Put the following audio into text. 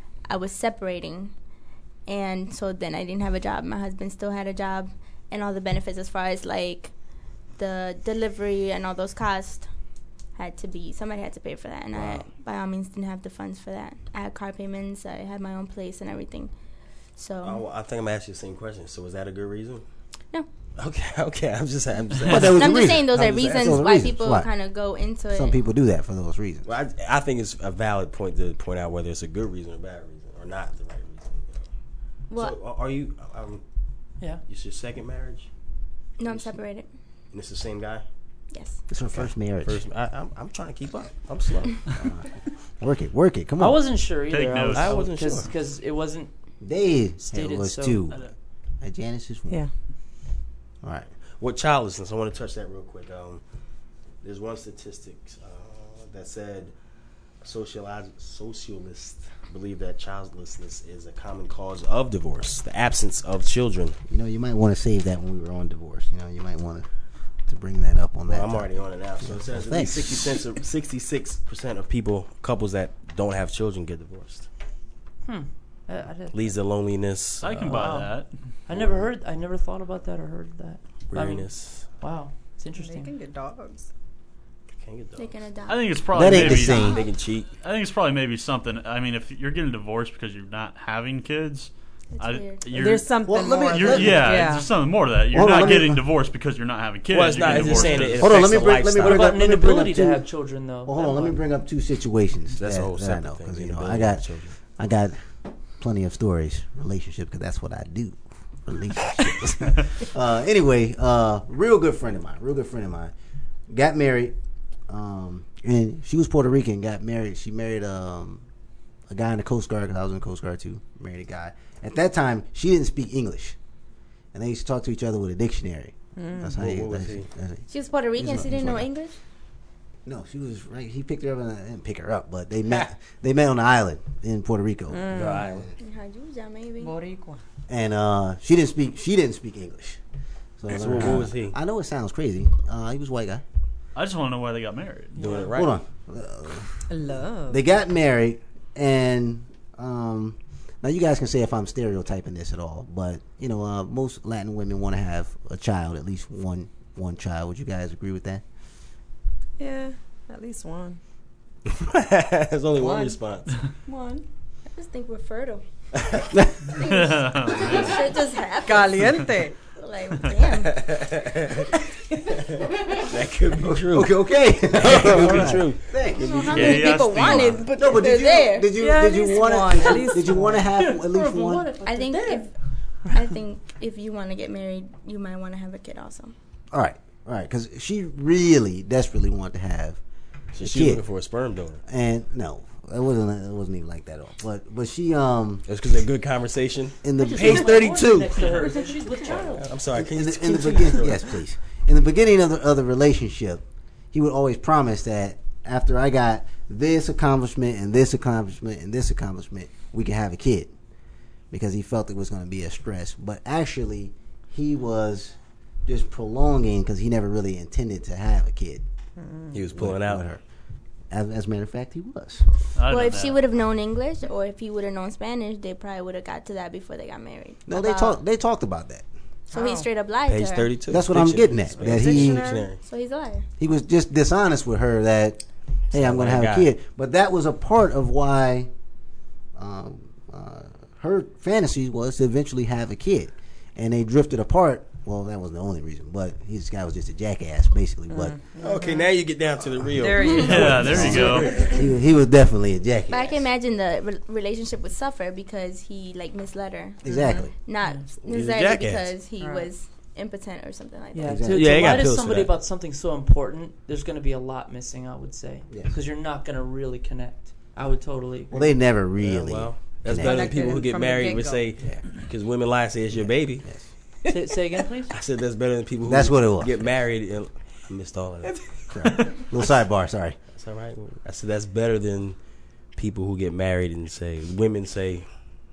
I was separating, and so then I didn't have a job. My husband still had a job, and all the benefits as far as like the delivery and all those costs had to be somebody had to pay for that, and I Wow. by all means didn't have the funds for that. I had car payments. I had my own place and everything. So Oh, I think I'm asking the same question. So was that a good reason? No. Okay, okay. I'm just, I'm just. But that was I'm just the reason. saying those I'm are just asking reasons the why reasons people why. kind of go into it. Some people do that for those reasons. Well, I, I think it's a valid point to point out whether it's a good reason or bad reason or not the right reason. well, So are- are you? Um, Yeah. It's your second marriage, no, I'm separated. and it's the same guy. Yes. It's her first marriage. First, I, I'm, I'm trying to keep up. I'm slow. Work it, work it. Come on. I wasn't sure either. Take I, was, notes. Oh, I wasn't cause, sure. because it wasn't. They Stated it was uh, so. two. And Janice is one. Yeah. All right. What childlessness? I want to touch that real quick. Um, there's one statistic uh, that said socialize, socialists believe that childlessness is a common cause of divorce, the absence of children. You know, you might want to save that when we were on divorce. You know, you might want to to bring that up on that. Well, I'm already on it now. So it says at least Thanks. 60 cents of, 66% of people, couples that don't have children, get divorced. I, I, did- Leads to loneliness, I can uh, buy Wow. that. I never heard. I never thought about that or heard that. I mean, weariness. wow, it's They interesting. can get dogs. Can't get dogs. They can adopt. I think it's probably That ain't the maybe same. They can cheat. I think it's probably maybe something. I mean, if you're getting divorced because you're not having kids, I, weird. you're, There's something Well, let me- more. you're- let me- yeah, there's something more to that. You're Hold on, not let me- getting divorced because you're not having kids. Well, it's you're not. It's getting just saying divorced it Hold on, let affects me the bring- let me lifestyle. bring What it about an let me bring inability up to two- have children though? Well, hold on. Let me bring up two situations. That's a that, whole that I separate know, 'cause, thing. you know, I Inability got to have children. I got plenty of stories, relationships, because that's what I do. Relationships. uh, anyway, uh, real good friend of mine, real good friend of mine, got married, um, and she was Puerto Rican. Got married. She married um, a guy in the Coast Guard because I was in the Coast Guard too. Married a guy. At that time, she didn't speak English, and they used to talk to each other with a dictionary. That's how What- you. what was that's- he? that's it. she was Puerto Rican. He's She not- didn't he's know like- English. No, she was right. He picked her up and I didn't pick her up, but they met. they met on the island in Puerto Rico, Mm. Right. Ajuda, maybe. Boricua. and uh, she didn't speak. She didn't speak English. So, So what- what was he? I know it sounds crazy. Uh, he was a white guy. I just want to know why they got married. Doing it right. Hold on. Love. They got married, and um, now you guys can say if I'm stereotyping this at all, but you know, uh, most Latin women want to have a child, at least one one child. Would you guys agree with that? Yeah, at least one. There's only one One. response. One. I just think we're fertile. I Shit just happened. Caliente. Like, damn. That could be true. Okay, okay. Could be Alright. true. Thanks. I don't know how Yeah, many yeah, people Steve. want it, but, No, but they're did you, there. did you Yeah, at did you least want one, at to least did you want to have at least one? I think if I think if you want to get married, you might want to have a kid also. All right, all right, because she really desperately wanted to have, So A she's kid. looking for a sperm donor. and no, it wasn't. It wasn't even like that at all. But but she um That's because they're good conversation. in the page thirty two Next to her, so she's with child. I'm sorry. Can in you the, can in you the keep beginning. going? Yes, please. In the beginning of the of the relationship, he would always promise that after I got this accomplishment and this accomplishment and this accomplishment, we can have a kid, because he felt it was going to be a stress. But actually, he was just prolonging because he never really intended to have a kid. He was pulling out with her. As, as a matter of fact, he was. Well, if she would have known English or if he would have known Spanish, they probably would have got to that before they got married. No, they About- talked. They talked about that. So he straight up lied Page to her. thirty-two. That's what I'm getting at, that he- Dictionary. So he's a liar. He was just dishonest with her that, hey, I'm going to like have that. a kid. But that was a part of why um, uh, her fantasy was to eventually have a kid, and they drifted apart. Well, that wasn't the only reason, but this guy was just a jackass, basically. Okay, now you get down to the real. There you go. Mm. Yeah, there you go. But he, he was definitely a jackass. But I can imagine the re- relationship would suffer because he like misled her, Exactly. Mm-hmm. not He's a misled her jackass. because he Right. was impotent or something like Yeah, that. to, Exactly. to Yeah, it got lie to pills for somebody that. about something so important, there's going to be a lot missing, I would say, Yes. because you're not going to really connect. I would totally. Agree. Well, they never Yeah, really. well, that's Connected better than people who get from the married would get-go. say, because women lie, say it's your baby. Yes. say, say again, please. I said that's better than people who That's what it was. get married. And I missed all of that. Little sidebar, sorry. That's all right. I said that's better than people who get married and say women say,